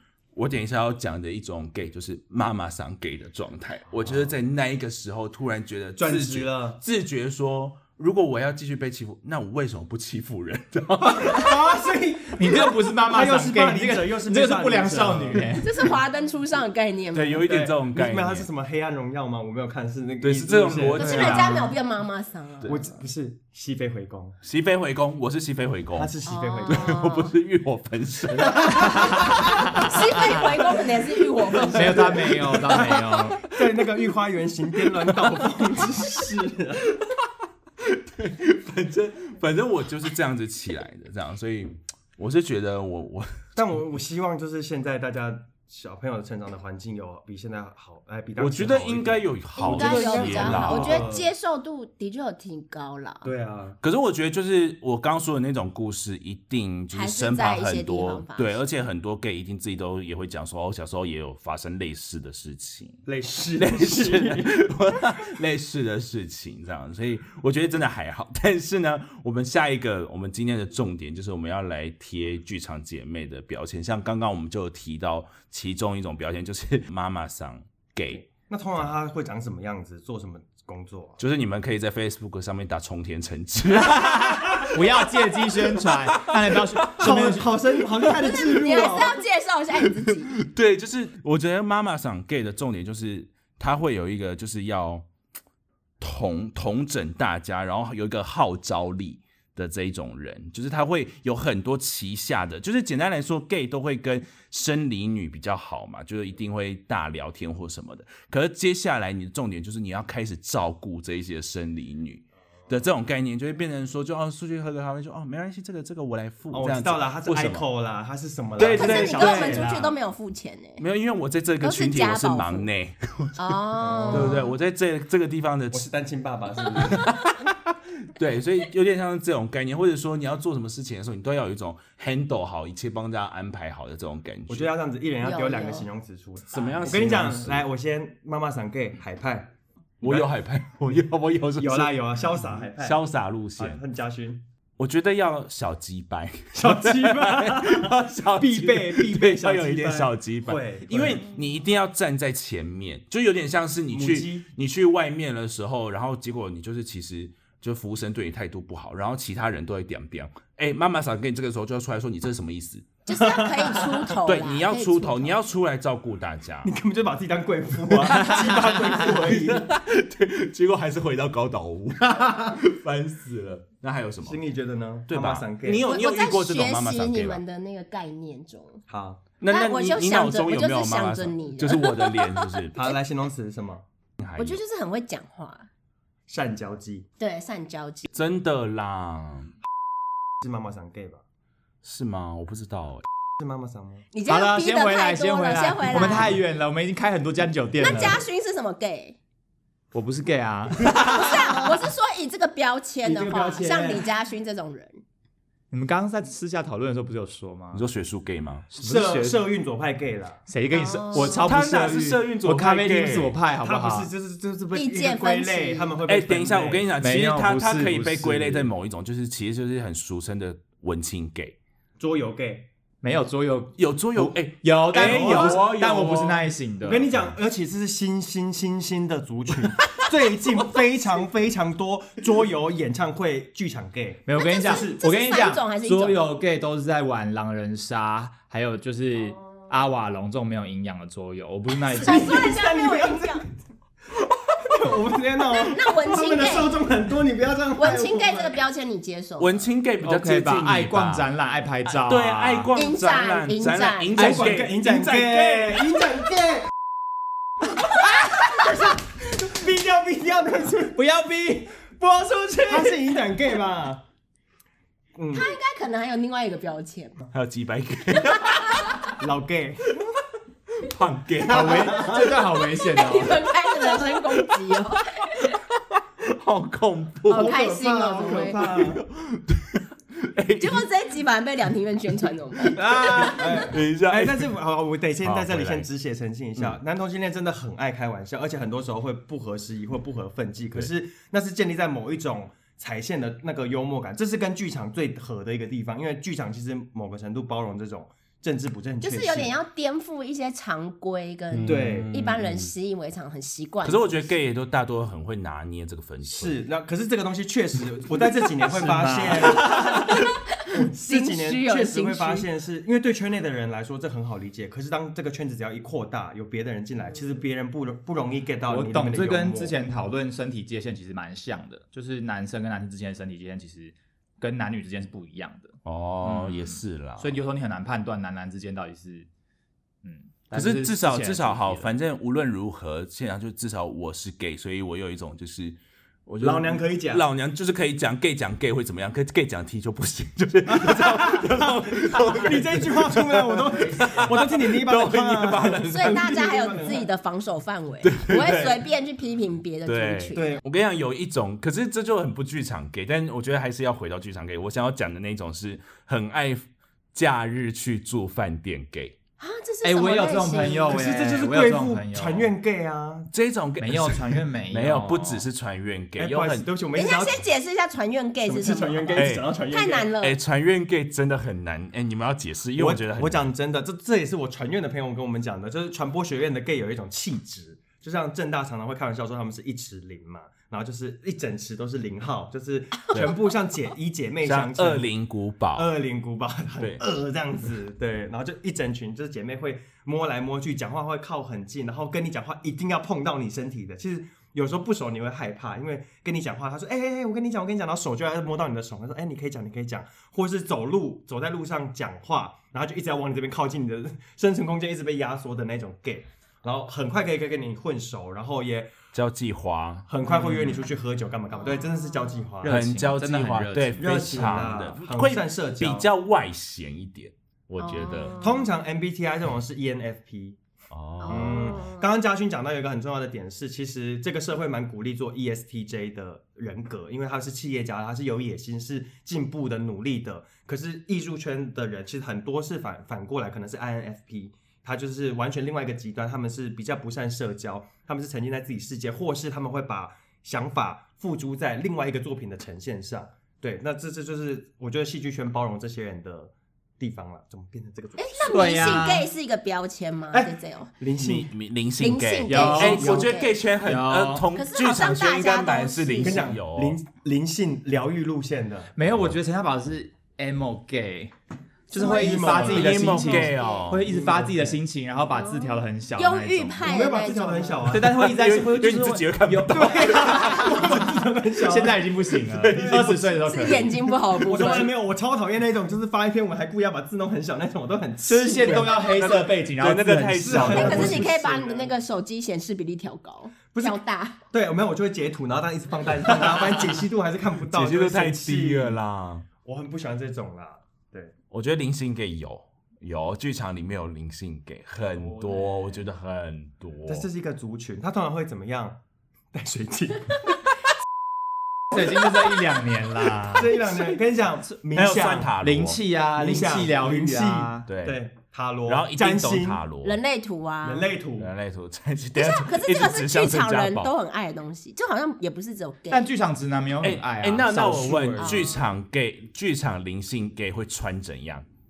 我等一下要讲的一种 gay，就是妈妈桑 gay 的状态。我觉得在那一个时候，突然觉得自转觉职了自觉说如果我要继续被欺负，那我为什么不欺负人？啊，所以你这个不是妈妈他又桑是 gay，霸你凌这者个又是你这个被是霸不良凌者少女哎。这是华灯初上的概念 吗？对，有一点这种概没有，他念是。什么黑暗荣耀吗？我没有看，是那个对是这种路线逻辑可是对啊人家没有变妈妈桑啊。我不是熹妃回宫，熹妃回宫，我是熹妃回宫他，是熹妃回宫。哦 我不是欲火焚身。熹妃回宫可能也是欲火焚没有，身。他没有，他没有。对那个御花园行颠鸾倒凤之事啊，反正反正我就是这样子起来的，这样，所以我是觉得我我 但我我希望就是现在大家小朋友成长的环境有比现在好，哎，比当我时觉得好一应点该有好应一该有比些较啦。好，我觉得接受度的确有提高啦。对啊，可是我觉得，就是我刚说的那种故事，一定就是身旁还是在一些很地方多发生对，而且很多 gay 一定自己都也会讲说，哦，小时候也有发生类似的事情，类似 类似的类似的事情这样，所以我觉得真的还好。但是呢，我们下一个，我们今天的重点就是我们要来贴剧场姐妹的标签，像刚刚我们就有提到其中一种标签就是妈妈桑 gay， 那通常他会长什么样子，做什么工作、啊？就是你们可以在 Facebook 上面打冲田诚志。 不要借机宣 传，当然不要宣好传。好深好厉害的植入你还是哦！要介绍一下哎你自己，对，就是我觉得妈妈桑 gay 的重点就是他会有一个就是要统统整大家，然后有一个号召力的这一种人，就是他会有很多旗下的，就是简单来说，gay 都会跟生理女比较好嘛，就是一定会大聊天或什么的。可是接下来你的重点就是你要开始照顾这一些生理女。的这种概念就会变成说，就哦，出去喝个咖啡，说哦，没关系，这个这个我来付，哦，这我样知子道啦，他是或什么 echo 啦，他是什么啦？对可对是你小跟姐我们出去都没有付钱呢。没有，因为我在这个都是群体家我是暴妇忙内，哦，对不对？我在这这个地方的我是单亲爸爸，是不是？对，所以有点像是这种概念，或者说你要做什么事情的时候，你都要有一种 handle 好，一切帮大家安排好的这种感觉。我觉得要这样子，一人要有丢两个有形容词出来。怎么样我跟你讲形容，词来，我先妈妈赏 gay 海派，我有海派，我有我有是不是有啦有啊，潇洒海派，潇洒路啊线，恨家勋，我觉得要小鸡 掰，小鸡巴小鸡必备必备小要鸡掰，有一点小鸡掰会，因为你一定要站在前面，就有点像是你母去鸡你去外面的时候，然后结果你就是其实就服务生对你态度不好，然后其他人都会点点，哎、妈妈想跟你这个时候就要出来说你这是什么意思？就是要可以出头啦。对，你要可以出头，头，你要出来照顾大家你，根本就把自己当贵妇啊， 鸡巴贵妇而已。 结果还是回到高岛屋， 烦死了。那还有什么？心里觉得呢？对吧妈妈赏？gay，你有我你有我遇在过这种妈妈学习桑你 gay 吧们？的那个概念中，好？那那那我你就你想脑着中我有就没有是妈妈想着桑你的就是我的脸，是不 是好，来形容词是什么？还有我觉得就是很会讲话，善交际对，善交际。真的啦，是妈妈赏 gay 吧？是吗？我不知道欸，是妈妈赏吗？你这好样了，逼先得回太来，多回了，来，先回来。我们太远了，我们已经开很多家酒啊店了。那嘉勋是什么 gay？我不是 gay 啊，不是啊，我是说以这个标签以这的个话，标签像李嘉勋这 种人，你们刚刚在私下讨论的时候不是有说吗你？说学术 gay 吗？啊不是社学社运左派 gay 啦，谁跟你说哦我超不他哪社是社运左我派咖啡 gay 厅左派，好他好？不是就是就是被意见一个归分类，歧他们会哎、被等一下，分类我跟你讲，其没实有他不他是可以不被归类是在某一种，就是其实就是很俗称的文青 gay，桌游 gay。没有桌游有桌游哎、有，但哎我不是有哦但有我不是哦那一型的。我跟你讲，而且这是新新新新的族群，最近非常非常多桌游演唱会剧场 gay。没有，我跟你讲那这是，我跟你讲这是三种还是，一种桌游 gay 都是在玩狼人杀，还有就是阿瓦隆这种没有营养的桌游，我不是那一种。突然间没有人讲。 我们天哪！ 那文啊他青们的 gay，受众很多，你不要这样害我。文青 gay 这个标签你接受吗？文青 gay 比较 OK 接近吧你，吧爱逛展览，爱拍照，啊对，爱。逛影展展览、影展览、展影爱展管 gay、哎影展 gay，影展 gay。逼掉逼掉，但是不要逼，播出 去。 他是影展 gay 吧？嗯，他应该可能还有另外一个标签吧？ 还有几百 gay、老 gay，胖 gay，好危，这段好危 险你哦。们开始人身攻击 哦，好恐怖！好开心哦，好怎么可会？怕！结果这一集反而被两庭院宣传，怎么办？ 啊，等一下，哎，哎，但是好，嗯我得先好在这里回来先止血澄清一下，男同性恋真的很爱开玩笑，而且很多时候会不合时宜或不合分际，可是那是建立在某一种。踩线的那个幽默感，这是跟剧场最合的一个地方，因为剧场其实某个程度包容这种政治不正确就性，是有点要颠覆一些常规跟对一般人习以为常、很习惯。可是我觉得 gay 也都大多很会拿捏这个分寸。是，那可是这个东西确实，我在这几年会发现， 这几年心虚有哦确实会心发虚现是，因为对圈内的人来说这很好理解，可是当这个圈子只要一扩大，有别的人进来，其实别人不容不容易 get 到我你里面懂，的这幽跟默之前讨论身体界限其实蛮像的，就是男生跟男生之间的身体界限其实跟男女之间是不一样的，哦，嗯也是啦。所以有时候你很难判断男男之间到底是，嗯，可是至少但是至少好，是反正无论如何，现场就至少我是 gay，所以我有一种就是，我就老娘可以讲老娘就是可以讲 gay 讲 gay 会怎么样，可 gay 讲 T 就不行，就是 你知道，你这一句话出来，我都我都替你捏把冷汗啊所以大家还 有自己的防守范围，不会随便去批评别的对族群。对，我跟你讲，有一种，可是这就很不剧场 gay，但我觉得还是要回到剧场 gay。我想要讲的那种是很爱假日去住饭店 gay，啊，这是哎、什么我也有类这种型朋友、哎，可是这就是我有贵这种妇朋友传院 gay 啊，这种 gay 没有传阅没没有，不只是船院 gay，哎有不好意思很对不起，我们等一一直要下，先解释一下船院 gay 什么是是什传么院，哎 gay，一直讲到传院 gay，太难了。哎，船院 gay 真的很难，哎，你们要解释，因为我觉得很我讲真的，这这也是我传院的朋友跟我们讲的，就是传播学院的 gay 有一种气质，就像正大常常会开玩笑说他们是一池零嘛，然后就是一整池都是零号，就是全部像姐 一姐妹像相称恶灵古堡，二零古堡对 很恶呃这样子，对，然后就一整群就是姐妹会摸来摸去，讲话会靠很近，然后跟你讲话一定要碰到你身体的。其实有时候不熟你会害怕，因为跟你讲话，她说哎哎哎，我跟你讲，我跟你讲，然后手就要摸到你的手，她说哎、你可以讲，你可以讲，或是走路走在路上讲话，然后就一直要往你这边靠近，你的生存空间一直被压缩的那种 gay，然后很快可以跟跟你混熟，然后也交际花，很快会约你出去喝酒干嘛干嘛，对，真的是交际花，热情嗯很交际真的化，很热对，情非热情常啊的很会善社交比较外显一点，我觉得哦通常 MBTI 这种是 E ENFP。哦，嗯，刚刚嘉勋讲到有一个很重要的点是，其实这个社会蛮鼓励做 E ESTJ 的人格，因为他是企业家，他是有野心、是进步的、努力的。可是艺术圈的人其实很多是反反过来，可能是 INFP，他就是完全另外一个极端，他们是比较不善社交，他们是沉浸在自己世界，或是他们会把想法付诸在另外一个作品的呈现上。对，那这这就是我觉得戏剧圈包容这些人的地方了。怎么变成这个主题哎？，那迷对信呀 gay 是一个标签吗？哎是这样。灵你性，你灵性灵性 gay 有哎，有我觉得 gay 圈很有呃，同可是剧好像场圈应大该家蛮都是是灵跟性你讲有哦，灵灵性疗愈路线的，没有，我觉得陈小宝是 emo gay，就是会一直 emo 发自己的心 emo 情 gay 哦，会一直发自己的心情，然后把字调的很小的忧那一郁种派的我没有把那字调种的很小吗，啊对，，但是会一直在，因为会就是因为 你自己会会看不有到很小啊现在已经不行了，二十岁的时候可是以眼。睛不好的部我从来没分。有，我超讨厌那种，就是发一篇文还故意要把字弄很小那种，我都很气就是现动要黑色背景，然后对那个字很太小小了哎，可是你可以把你的那个手机显示比例调高，不是调大。对，没有，我就会截图，然后但一直放大，一直放大，不 然解析度还是看不到，解析度就会太生气低了。啦。我很不喜欢这种啦，对，我觉得灵性 gay 有有剧场里面有灵性 gay 很多，我觉得很多，但这是一个族群，他通常会怎么样？戴 水晶，已经是这一两年啦。这一两年跟你讲，冥还有算想、塔罗 灵，气啊，冥灵想气疗愈啊，对对塔罗，然后一定占懂星、塔罗，人类图啊，人类图，人类图，可是 可是这个是剧场人都很爱的东西，就好像也不是只有 gay。但剧场直男没有很爱啊。哎那那少数我问而，已剧场 gay 剧场灵性 gay 会穿怎样？